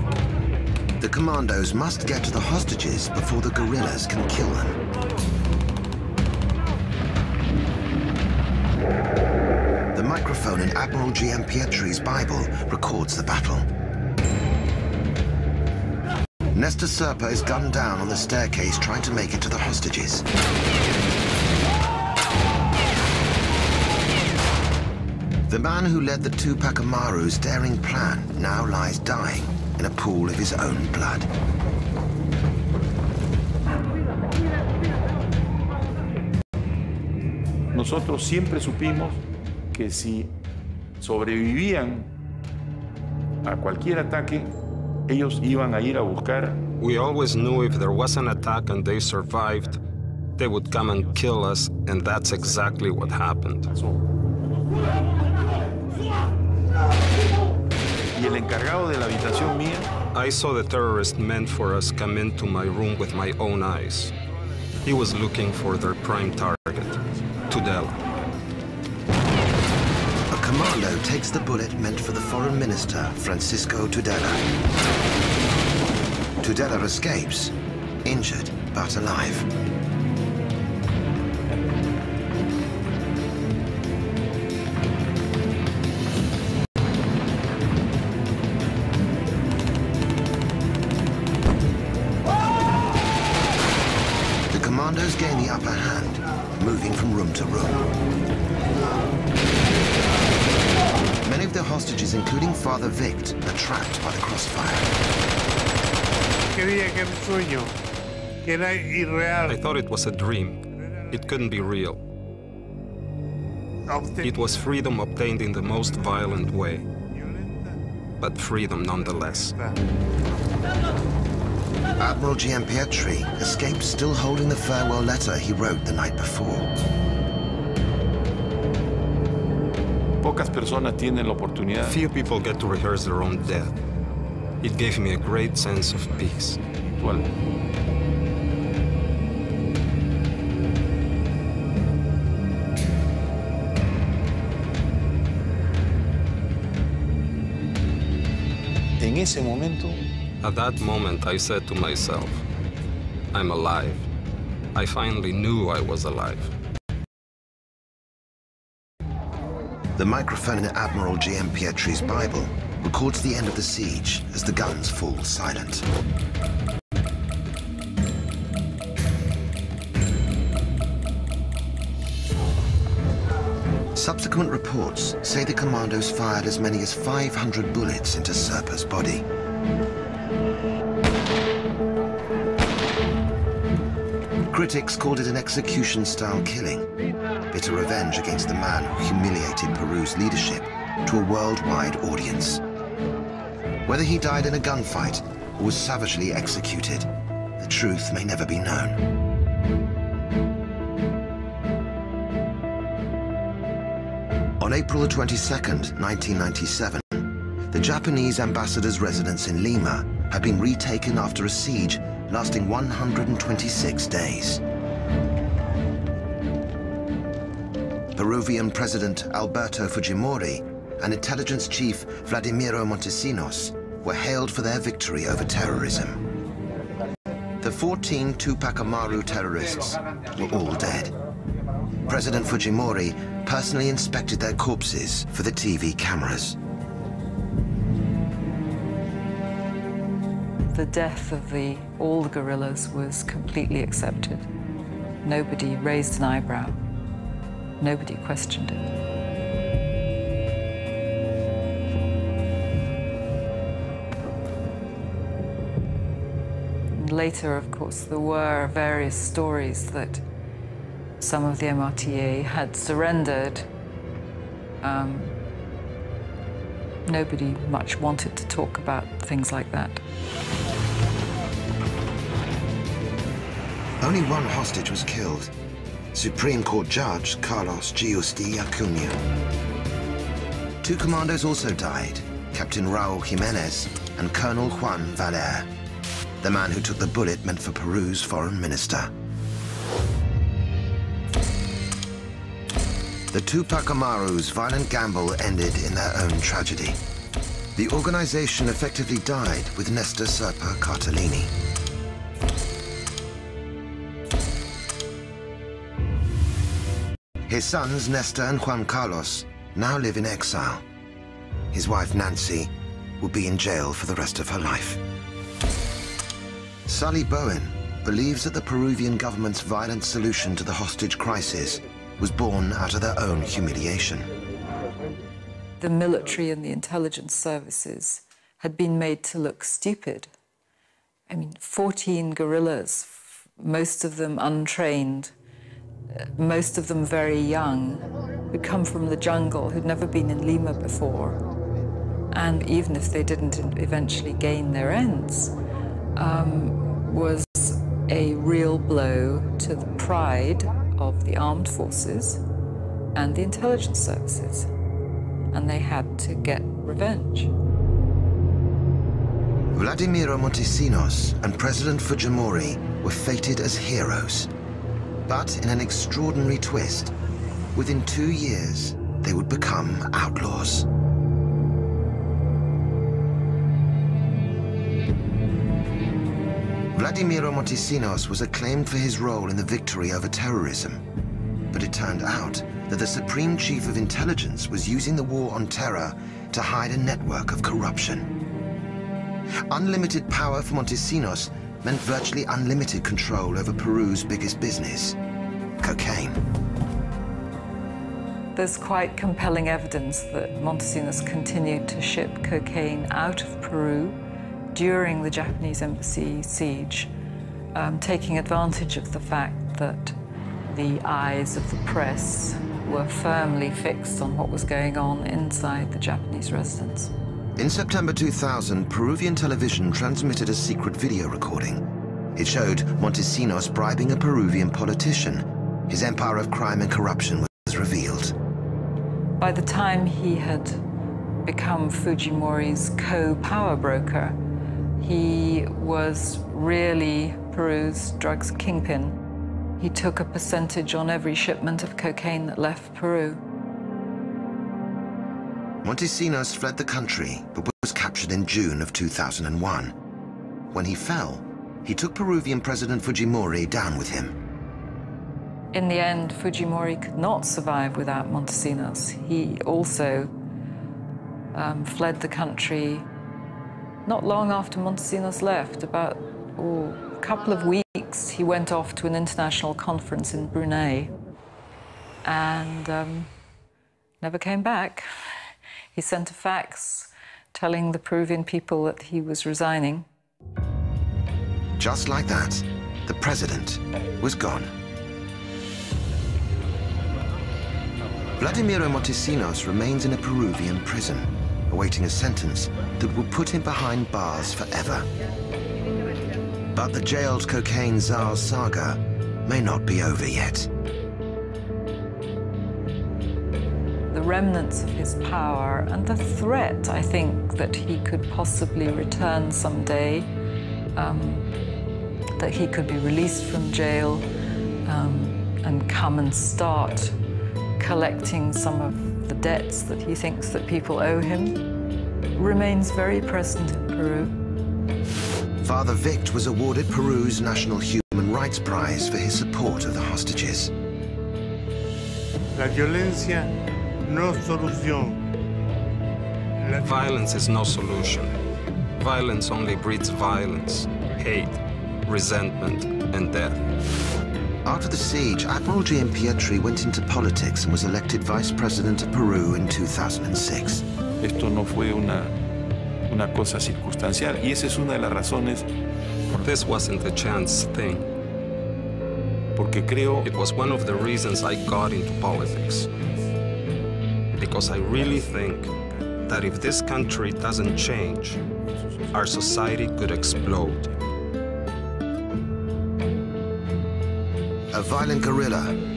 The commandos must get to the hostages before the guerrillas can kill them. Admiral Giampietri's Bible records the battle. Nestor Cerpa is gunned down on the staircase trying to make it to the hostages. The man who led the Tupac Amaru's daring plan now lies dying in a pool of his own blood. Nosotros siempre supimos que si sobrevivían a cualquier ataque, ellos iban a ir a buscar. We always knew if there was an attack and they survived, they would come and kill us, and that's exactly what happened. Y el encargado de la habitación mía I saw the terrorist meant for us come into my room with my own eyes. He was looking for their prime target, Tudela. Commando takes the bullet meant for the foreign minister, Francisco Tudela. Tudela escapes, injured but alive. I thought it was a dream. It couldn't be real. It was freedom obtained in the most violent way, but freedom nonetheless. Admiral Giampietri escapes still holding the farewell letter he wrote the night before. Pocas personas tienen la oportunidad. Few people get to rehearse their own death. It gave me a great sense of peace. Well, En ese momento, At that moment, I said to myself, I'm alive. I finally knew I was alive. The microphone in Admiral Giampietri's Bible records the end of the siege as the guns fall silent. Subsequent reports say the commandos fired as many as 500 bullets into Cerpa's body. Critics called it an execution-style killing, bitter revenge against the man who humiliated Peru's leadership to a worldwide audience. Whether he died in a gunfight or was savagely executed, the truth may never be known. April the 22nd, 1997, the Japanese ambassador's residence in Lima had been retaken after a siege lasting 126 days. Peruvian President Alberto Fujimori and intelligence chief Vladimiro Montesinos were hailed for their victory over terrorism. The 14 Tupac Amaru terrorists were all dead. President Fujimori personally inspected their corpses for the TV cameras. The death of the, all the guerrillas was completely accepted. Nobody raised an eyebrow. Nobody questioned it. later, of course, there were various stories that some of the MRTA had surrendered. Um, nobody much wanted to talk about things like that. Only one hostage was killed. Supreme Court Judge Carlos Giusti Acuna. Two commandos also died, Captain Raul Jimenez and Colonel Juan Valer the man who took the bullet meant for Peru's foreign minister. The Tupac Amaru's violent gamble ended in their own tragedy. The organization effectively died with Nestor Cerpa Cartolini. His sons, Nestor and Juan Carlos, now live in exile. His wife, Nancy, will be in jail for the rest of her life. Sally Bowen believes that the Peruvian government's violent solution to the hostage crisis was born out of their own humiliation. The military and the intelligence services had been made to look stupid. I mean, 14 guerrillas, most of them untrained, uh, most of them very young, who'd come from the jungle, who'd never been in Lima before. And even if they didn't eventually gain their ends, um, was a real blow to the pride of the armed forces and the intelligence services. And they had to get revenge. Vladimiro Montesinos and President Fujimori were fated as heroes. But in an extraordinary twist, within two years, they would become outlaws. Vladimiro Montesinos was acclaimed for his role in the victory over terrorism. But it turned out that the Supreme Chief of Intelligence was using the war on terror to hide a network of corruption. Unlimited power for Montesinos meant virtually unlimited control over Peru's biggest business, cocaine. There's quite compelling evidence that Montesinos continued to ship cocaine out of Peru during the Japanese embassy siege, um, taking advantage of the fact that the eyes of the press were firmly fixed on what was going on inside the Japanese residence. In September 2000, Peruvian television transmitted a secret video recording. It showed Montesinos bribing a Peruvian politician. His empire of crime and corruption was revealed. By the time he had become Fujimori's co-power broker, he was really Peru's drugs kingpin. He took a percentage on every shipment of cocaine that left Peru. Montesinos fled the country, but was captured in June of 2001. When he fell, he took Peruvian President Fujimori down with him. In the end, Fujimori could not survive without Montesinos. He also um, fled the country not long after Montesinos left, about oh, a couple of weeks, he went off to an international conference in Brunei and um, never came back. He sent a fax telling the Peruvian people that he was resigning. Just like that, the president was gone. Vladimiro Montesinos remains in a Peruvian prison awaiting a sentence that will put him behind bars forever. But the jailed cocaine czar's saga may not be over yet. The remnants of his power and the threat, I think, that he could possibly return someday, um, that he could be released from jail um, and come and start collecting some of debts that he thinks that people owe him remains very present in Peru. Father Wicht was awarded Peru's National Human Rights Prize for his support of the hostages. La violencia no es solución. Violence is no solution. Violence only breeds violence, hate, resentment, and death. After the siege, Admiral Gian Pietri went into politics and was elected vice president of Peru in 2006. Esto no fue una, una cosa circunstancial y esa es una de las razones This wasn't a chance thing. porque creo It was one of the reasons I got into politics. Because I really think that if this country doesn't change, our society could explode. A violent guerrilla,